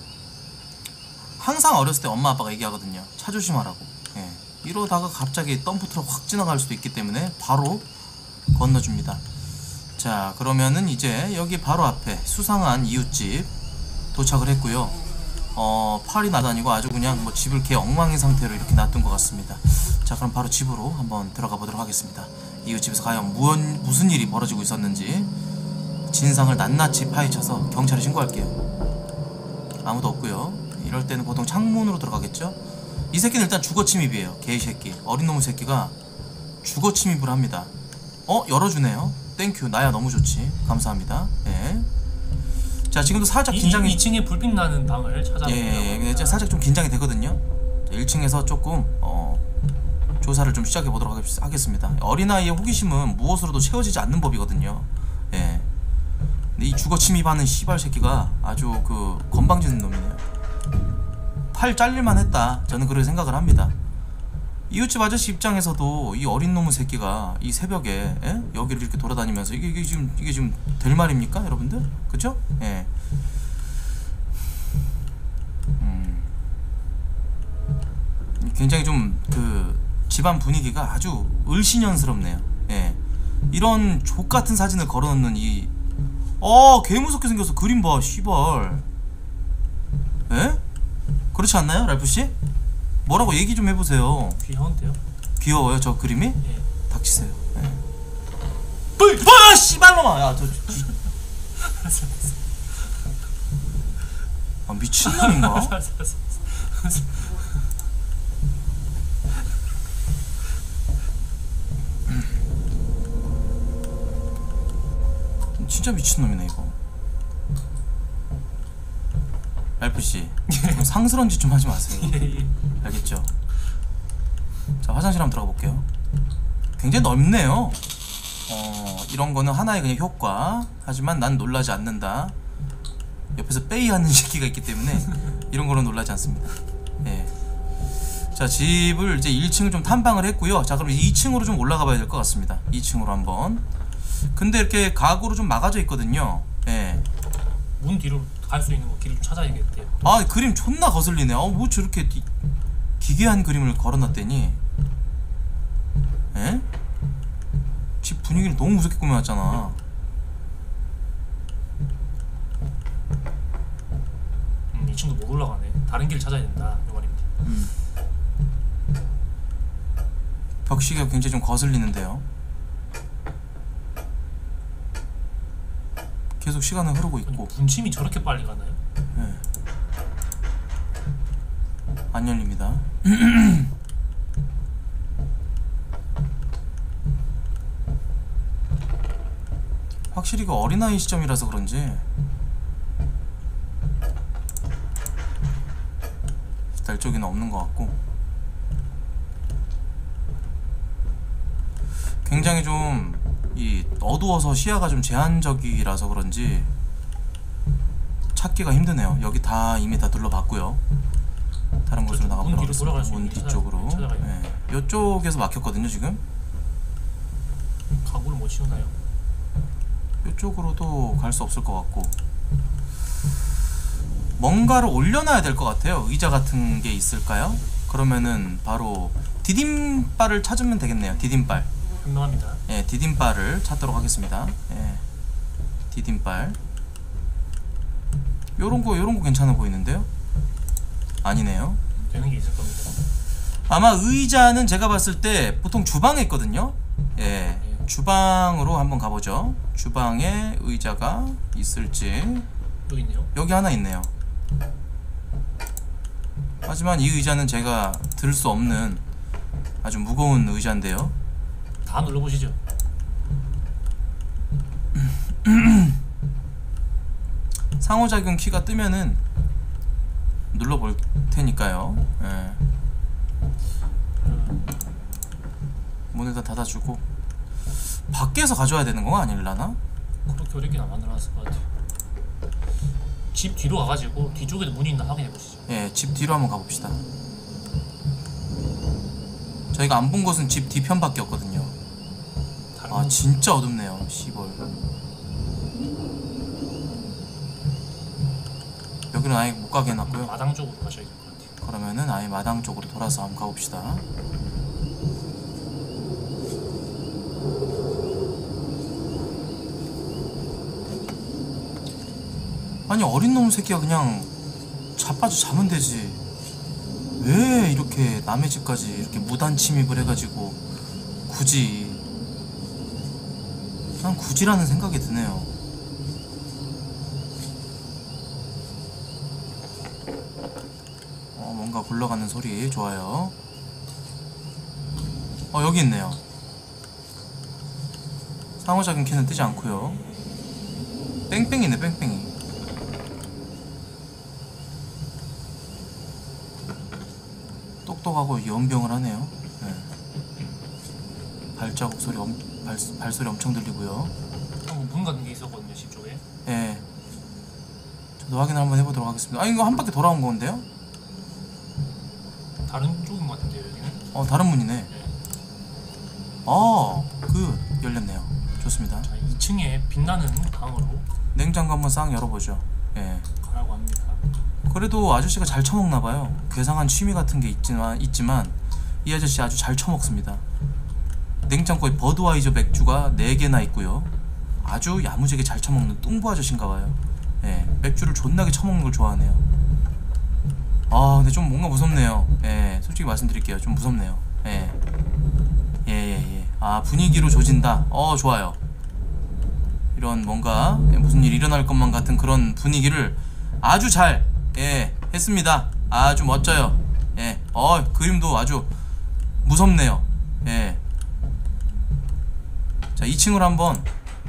항상 어렸을 때 엄마 아빠가 얘기하거든요. 차 조심하라고. 예. 이러다가 갑자기 덤프트럭 확 지나갈 수도 있기 때문에 바로 건너줍니다. 자 그러면은 이제 여기 바로 앞에 수상한 이웃집 도착을 했고요 어 팔이 나다니고 아주 그냥 뭐 집을 개 엉망인 상태로 이렇게 놔둔 것 같습니다. 자 그럼 바로 집으로 한번 들어가 보도록 하겠습니다. 이웃 집에서 과연 무언, 무슨 일이 벌어지고 있었는지 진상을 낱낱이 파헤쳐서 경찰에 신고할게요. 아무도 없고요. 이럴 때는 보통 창문으로 들어가겠죠? 이 새끼는 일단 주거 침입이에요 개이 새끼. 어린 놈의 새끼가 주거 침입을 합니다. 어 열어주네요. 땡큐 나야 너무 좋지. 감사합니다. 예. 자 지금도 살짝 이, 긴장이 2층에 불빛 나는 방을 찾아보려고 예, 예, 예. 살짝 좀 긴장이 되거든요. 1층에서 조금 어, 조사를 좀 시작해 보도록 하겠- 하겠습니다. 어린아이의 호기심은 무엇으로도 채워지지 않는 법이거든요. 예. 근데 이 주거 침입하는 씨발 새끼가 아주 그 건방진 놈이네요. 팔 잘릴만 했다. 저는 그렇게 생각을 합니다 이웃집 아저씨 입장에서도 이 어린 놈의 새끼가 이 새벽에 예? 여기를 이렇게 돌아다니면서 이게, 이게 지금 이게 지금 될 말입니까 여러분들 그죠? 예. 음. 굉장히 좀 그 집안 분위기가 아주 을신연스럽네요. 예. 이런 족 같은 사진을 걸어놓는 이 어, 개 무섭게 생겼어. 그림 봐, 씨발. 에? 그렇지 않나요, 랄프 씨? 뭐라고 얘기 좀 해보세요. 귀여운데요? 귀여워요, 저 그림이? 예. 닥치세요. 예. 뭐야, 씨발놈아! 야, 저, 지... 아, 미친놈인가? 진짜 미친놈이네, 이거. 랄프 씨, 좀 상스러운 짓 좀 하지 마세요. 예, 예. 알겠죠? 자 화장실 한번 들어가 볼게요. 굉장히 넓네요. 어 이런 거는 하나의 그냥 효과. 하지만 난 놀라지 않는다. 옆에서 빼이 하는 새끼가 있기 때문에 이런 거는 놀라지 않습니다. 예. 자 집을 이제 1층을 좀 탐방을 했고요. 자 그럼 2층으로 좀 올라가 봐야 될 것 같습니다. 2층으로 한번. 근데 이렇게 가구로 좀 막아져 있거든요. 예. 문 뒤로 갈 수 있는 거 길을 좀 찾아야겠대요. 아 그림 존나 거슬리네. 어뭐 저렇게 기, 기괴한 그림을 걸어놨대니? 에? 집 분위기를 너무 무섭게 꾸며놨잖아. 음, 2층도 못 올라가네. 다른 길을 찾아야 된다. 이 말입니다. 벽시계가 굉장히 좀 거슬리는데요. 계속 시간은 흐르고 있고 분침이 저렇게 빨리 가나요? 안 열립니다. 확실히 그 어린아이 시점이라서 그런지 달 쪽에는 없는 것 같고 굉장히 좀 이 어두워서 시야가 좀 제한적이라서 그런지 찾기가 힘드네요. 여기 다 이미 다 둘러봤고요. 다른 곳으로 저쪽 나가 문 보도록 뒤로 돌아갈 하겠습니다. 수문 뒤쪽으로. 예. 이쪽에서 막혔거든요 지금. 가구를 못 치우나요? 이쪽으로도 갈 수 없을 것 같고. 뭔가를 올려놔야 될 것 같아요. 의자 같은 게 있을까요? 그러면은 바로 디딤발을 찾으면 되겠네요. 디딤발. 현명합니다. 예, 디딤발을 찾도록 하겠습니다. 예. 디딤발. 요런 거, 요런 거 괜찮아 보이는데요? 아니네요. 되는 게 있을 겁니다. 아마 의자는 제가 봤을 때 보통 주방에 있거든요. 예. 주방으로 한번 가보죠. 주방에 의자가 있을지. 여기 있네요. 여기 하나 있네요. 하지만 이 의자는 제가 들 수 없는 아주 무거운 의자인데요. 다 눌러보시죠. 상호작용 키가 뜨면은 눌러볼 테니까요. 예. 문을 다 닫아주고 밖에서 가져와야 되는 거 아닐라나? 그렇게 어렵게 안 만들어놨을 것 같아요. 집 뒤로 가가지고 뒤쪽에도 문이 있나 확인해 보시죠. 예, 집 뒤로 한번 가봅시다. 저희가 안 본 곳은 집 뒤편밖에 없거든요. 아 문- 진짜 어둡네요. 시벌. 여기는 아예 못 가게 해놨고요. 마당 쪽으로 가셔야 될 것 같아요. 그러면은 아예 마당 쪽으로 돌아서 한번 가봅시다. 아니 어린 놈 새끼가 그냥 자빠져 자면 되지. 왜 이렇게 남의 집까지 이렇게 무단 침입을 해가지고 굳이 난 굳이라는 생각이 드네요. 어, 뭔가 굴러가는 소리 좋아요. 어 여기 있네요. 상호작용 키는 뜨지 않고요. 뺑뺑이네 뺑뺑이. 똑똑하고 연병을 하네요. 네. 발자국 소리 엄, 발, 발소리 엄청 들리고요. 문 같은 게 있었거든요. 집 쪽에. 예. 저도 확인을 한번 해보도록 하겠습니다. 아 이거 한 바퀴 돌아온 건데요? 다른 쪽인 것 같은데요. 여기는. 어 다른 문이네. 네. 아, 그 열렸네요. 좋습니다. 자, 2층에 빛나는 방으로 냉장고 한번 싹 열어보죠. 예. 가라고 합니다. 그래도 아저씨가 잘 처먹나 봐요. 괴상한 취미 같은 게 있지만 있지만 이 아저씨 아주 잘 처먹습니다. 냉장고에 버드와이저 맥주가 4개나 있고요. 아주 야무지게 잘 처먹는 뚱보 아저씨인가봐요. 예 맥주를 존나게 처먹는 걸 좋아하네요. 아 근데 좀 뭔가 무섭네요. 예 솔직히 말씀드릴게요. 좀 무섭네요. 예. 예 예 예. 아 분위기로 조진다. 어 좋아요. 이런 뭔가 예, 무슨 일 일어날 것만 같은 그런 분위기를 아주 잘 예, 했습니다. 아주 멋져요. 예, 어 그림도 아주 무섭네요. 예. 자 2층으로 한번